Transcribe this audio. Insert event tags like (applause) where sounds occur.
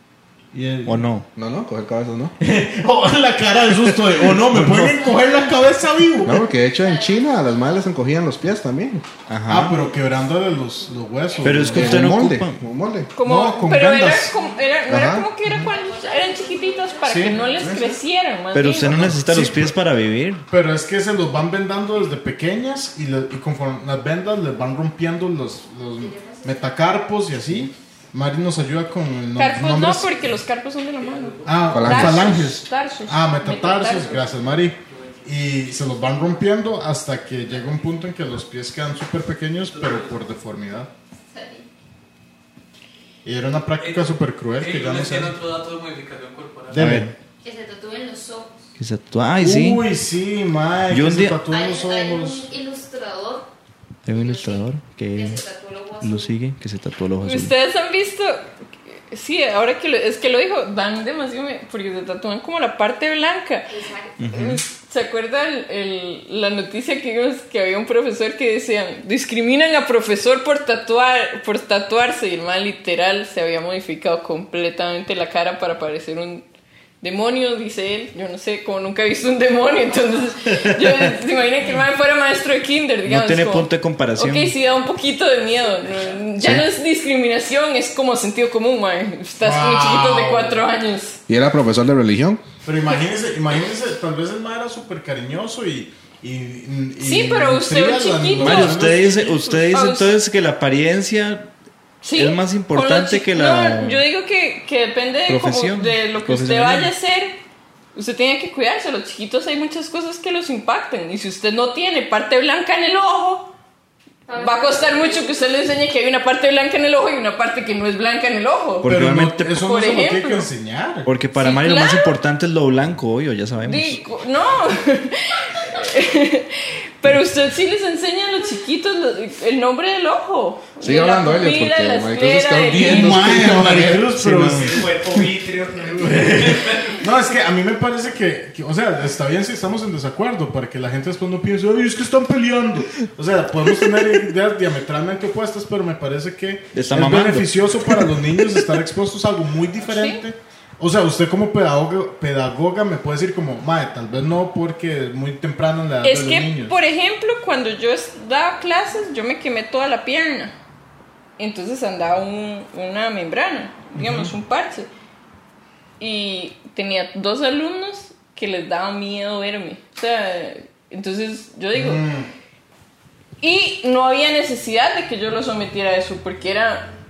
Y el- ¿o no? No, no, coger cabezas no. (laughs) Oh, la cara de susto de, oh no, (laughs) me pueden encoger la cabeza vivo. No, porque de hecho en China a las madres les encogían los pies también. Ajá. Ah, pero quebrándole los, los huesos. Pero es que En usted un no molde, ocupa. en un molde. Como, No, con pero era, bandas. como, era, no era Ajá. como que era cuando eran chiquititos para Sí, que no les sí, sí. crecieran. Más Pero bien. usted no necesita Sí, los pies para vivir. Pero es que se los van vendando desde pequeñas y, le- y conforme las vendas les van rompiendo los, los metacarpos y así. Mari nos ayuda con el nom- Carpos nombres. no, porque los carpos son de la mano. Ah, Falanges. falanges. Tarsos. Ah, metatarsos, Metatarsos. gracias Mari. Y se los van rompiendo hasta que llega un punto en que los pies quedan súper pequeños, pero por deformidad. Y era una práctica súper cruel que Ey, ya no les se tiene hace. otro dato pues, de modificación corporal. A Deme. ver. Que se tatúen los ojos. Que se tatúa- Ay, sí. Uy, sí, mae. Yo que un se día- tatúan los hay ojos. Eh, un ilustrador Hay un ilustrador que que se tatuó los ojos. lo sigue, que se tatuó los ojos. azules. Ustedes han visto. Sí, ahora que lo, es que lo dijo, dan demasiado. me- Porque se tatúan como la parte blanca. Exacto. ¿Se acuerdan la noticia que vimos que había un profesor que decían discriminan a profesor por tatuar por tatuarse y el man literal se había modificado completamente la cara para parecer un demonio, dice él. Yo no sé, como nunca he visto un demonio, entonces (laughs) yo se imagina que el man fuera maestro de kinder, digamos. tiene como, punto de comparación. Ok, sí da un poquito de miedo. no- Ya Sí. no es discriminación, es como sentido común, man. Estás muy Wow. chiquito de cuatro años. Y era profesor de religión. Pero imagínense, imagínense, tal vez el mae era súper cariñoso y. y- y- Sí, y pero usted nutría un las- chiquito. Mario, No, usted dice, usted dice Ah, entonces que la apariencia Sí, Es más con importante los chi- que la No, yo digo que, que depende de, como profesión, de lo que usted profesional. vaya a hacer. Usted tiene que cuidarse. Los chiquitos hay muchas cosas que los impactan. Y si usted no tiene parte blanca en el ojo, va a costar mucho que usted le enseñe que hay una parte blanca en el ojo y una parte que no es blanca en el ojo. Por- Porque Pero no- obviamente- eso Por no se lo tiene que ejemplo. enseñar. Porque para Sí, Mario lo más claro. importante es lo blanco, obvio, ya sabemos. Digo, no. (laughs) Pero usted sí les enseña a los chiquitos lo- el nombre del ojo. Sigue De la hablando, Elliot, pupila, porque la Maricruz esclera, está el hundiendo. iris. Mae, Maricruz, pero Ese cuerpo (laughs) vitrio. No, es que a mí me parece que, que, o sea, está bien si estamos en desacuerdo, para que la gente después no piense, ay, es que están peleando. O sea, podemos tener ideas diametralmente opuestas, pero me parece que Está es mamando. beneficioso para los niños estar expuestos a algo muy diferente O sea, usted como pedagoga, pedagoga me puede decir como, madre, tal vez no porque es muy temprano en la edad de Es los que, niños. por ejemplo, cuando yo es- daba clases, yo me quemé toda la pierna. Entonces andaba un- una membrana, digamos, un parche. Y tenía dos alumnos que les daba miedo verme. O sea, entonces yo digo. Mm. Y no había necesidad de que yo lo sometiera a eso, porque era